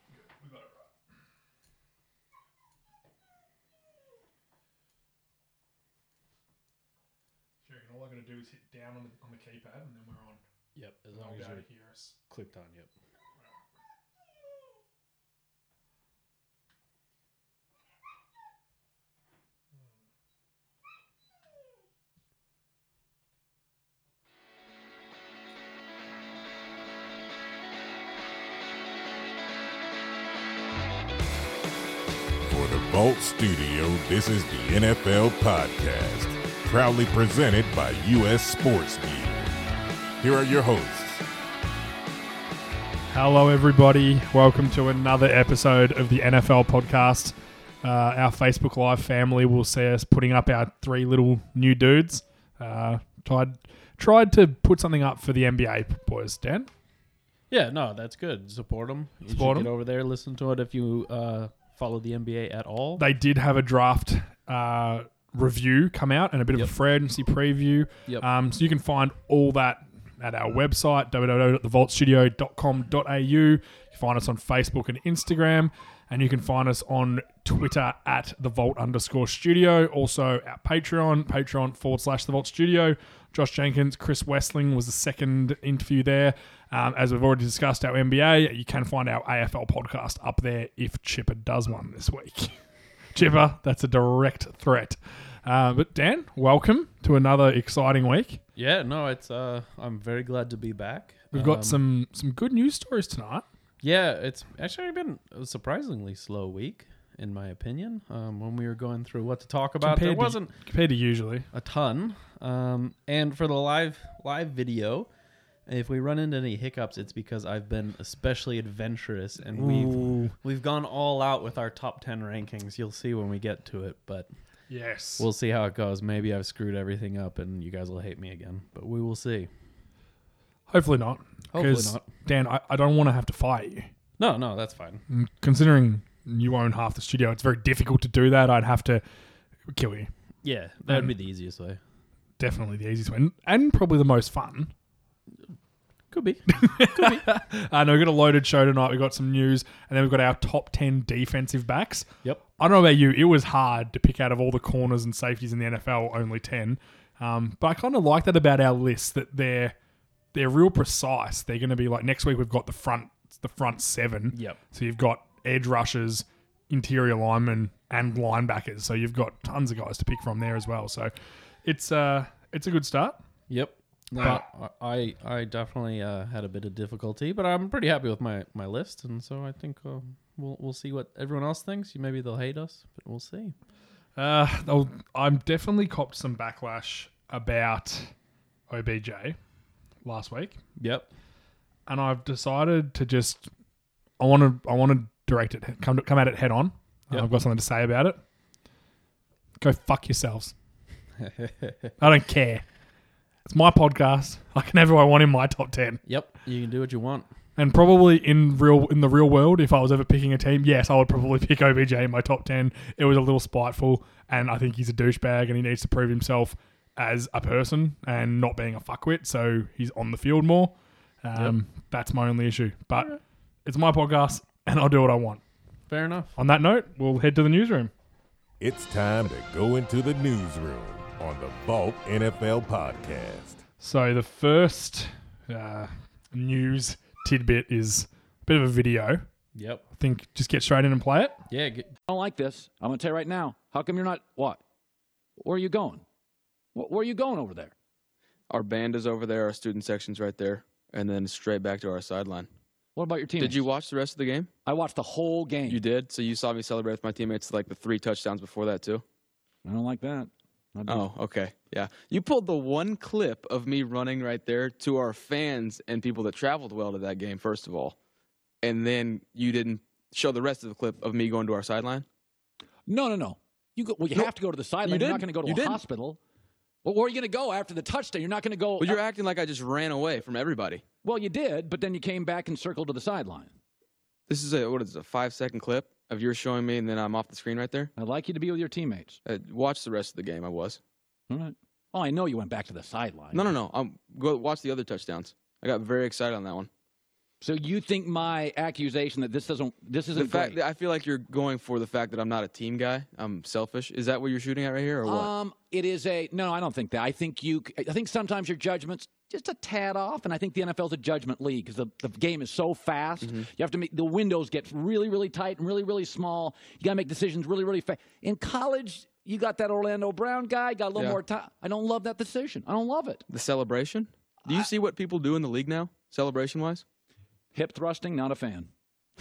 Sure, and all I'm going to do is hit down on the, on the keypad and then we're on. Yep, as I'll long be as able you're to hear us. clicked on. Yep. For the Vault Studio, this is the NFL Podcast, proudly presented by U.S. Sports News. Here are your hosts. Hello, everybody. Welcome to another episode of the NFL podcast. Uh, our Facebook Live family will see us putting up our three little new dudes. Uh, tried tried to put something up for the NBA boys, Dan. Yeah, no, that's good. Support them. You Support should 'em. Get over there, listen to it if you uh, follow the NBA at all. They did have a draft uh, review come out and a bit of Yep. a free agency preview. Yep. Um, so you can find all that at our website, www.thevaultstudio.com.au. You can find us on Facebook and Instagram, and you can find us on Twitter at the Vault underscore studio. Also, our Patreon, Patreon forward slash the Vault Studio. Josh Jenkins, Chris Westling was the second interview there. Um, as we've already discussed, our NBA, you can find our AFL podcast up there if Chipper does one this week. Chipper, that's a direct threat. Uh, but Dan, welcome to another exciting week. yeah, no, it's. Uh, I'm very glad to be back. We've got Um, some some good news stories tonight. Yeah, it's actually been a surprisingly slow week, in my opinion. Um, when we were going through what to talk about, there Compared to- wasn't Compared to usually, a ton. Um, and for the live live video, if we run into any hiccups, it's because I've been especially adventurous and we've we've gone all out with our top ten rankings. You'll see when we get to it, but yes. we'll see how it goes. Maybe I've screwed everything up and you guys will hate me again, but we will see. hopefully not. Hopefully 'Cause, not. Dan, I, I don't want to have to fight you. No, no, that's fine. Mm, Considering you own half the studio, it's very difficult to do that. I'd have to kill you. Yeah, that'd Um, be the easiest way. Definitely the easiest one, and probably the most fun. Could be. Uh, no, we've got a loaded show tonight. We've got some news, and then we've got our top 10 defensive backs. Yep. I don't know about you. It was hard to pick out of all the corners and safeties in the NFL, only 10. Um, but I kind of like that about our list that they're they're real precise. They're going to be like next week we've got the front the front seven. Yep. So you've got edge rushers, interior linemen, and linebackers. So you've got tons of guys to pick from there as well. So it's uh it's a good start. Yep. No, But- I I definitely uh, had a bit of difficulty, but I'm pretty happy with my, my list, and so I think uh, we'll we'll see what everyone else thinks. Maybe they'll hate us, but we'll see. Uh, I'll- I'm definitely copped some backlash about OBJ last week. Yep. and I've decided to just I want to I want to direct it come come at it head on. Yep. I've got something to say about it. Go fuck yourselves. I don't care. It's my podcast. I can have who I want in my top ten, Yep. You can do what you want. and probably in real in the real world, if I was ever picking a team, yes, I would probably pick OBJ in my top ten. It was a little spiteful, and I think he's a douchebag, and he needs to prove himself as a person and not being a fuckwit. So he's on the field more. Um, That's my only issue, but it's my podcast, and I'll do what I want. Fair enough. On that note, we'll head to the newsroom. It's time to go into the newsroom on the Vault NFL Podcast. So the first uh, news tidbit is a bit of a video. Yep. I think just get straight in and play it. Yeah. Get, I don't like this. I'm going to tell you right now. How come you're not what? Where are you going? Wh- Where are you going over there? Our band is over there. Our student section's right there, and then straight back to our sideline. What about your team? Did you watch the rest of the game? I watched the whole game. You did. So you saw me celebrate with my teammates like the three touchdowns before that too. I don't like that. I do. Oh, okay, yeah. You pulled the one clip of me running right there to our fans and people that traveled well to that game. First of all, and then you didn't show the rest of the clip of me going to our sideline. No, no, no. You go, well, you No, have to go to the sideline. you are not going to didn't. go to You a didn't. hospital. Well, where are you going to go after the touchdown? You're not going to go. But you're acting like I just ran away from everybody. well, you did, but then you came back and circled to the sideline. This is a what is it, a five second clip of you're showing me, and then I'm off the screen right there. I'd like you to be with your teammates. Uh, watch the rest of the game. I was. All right. Oh, I know you went back to the sideline. No, no, no. Um, go watch the other touchdowns. I got very excited on that one. So you think my accusation that this doesn't this The isn't fact great? that I feel like you're going for the fact that I'm not a team guy. I'm selfish. Is that what you're shooting at right here, or what? um, it is a no. I don't think that. I think you. c- I think sometimes your judgments just a tad off, and I think the NFL's a judgment league because the, the game is so fast. Mm-hmm. You have to make the windows get really really tight and really really small. You got to make decisions really really fast. In college, you got that Orlando Brown guy. Got a little Yeah. more time. I don't love that decision. I don't love it. the celebration? Do you see what people do in the league now, celebration wise? Hip thrusting, not a fan.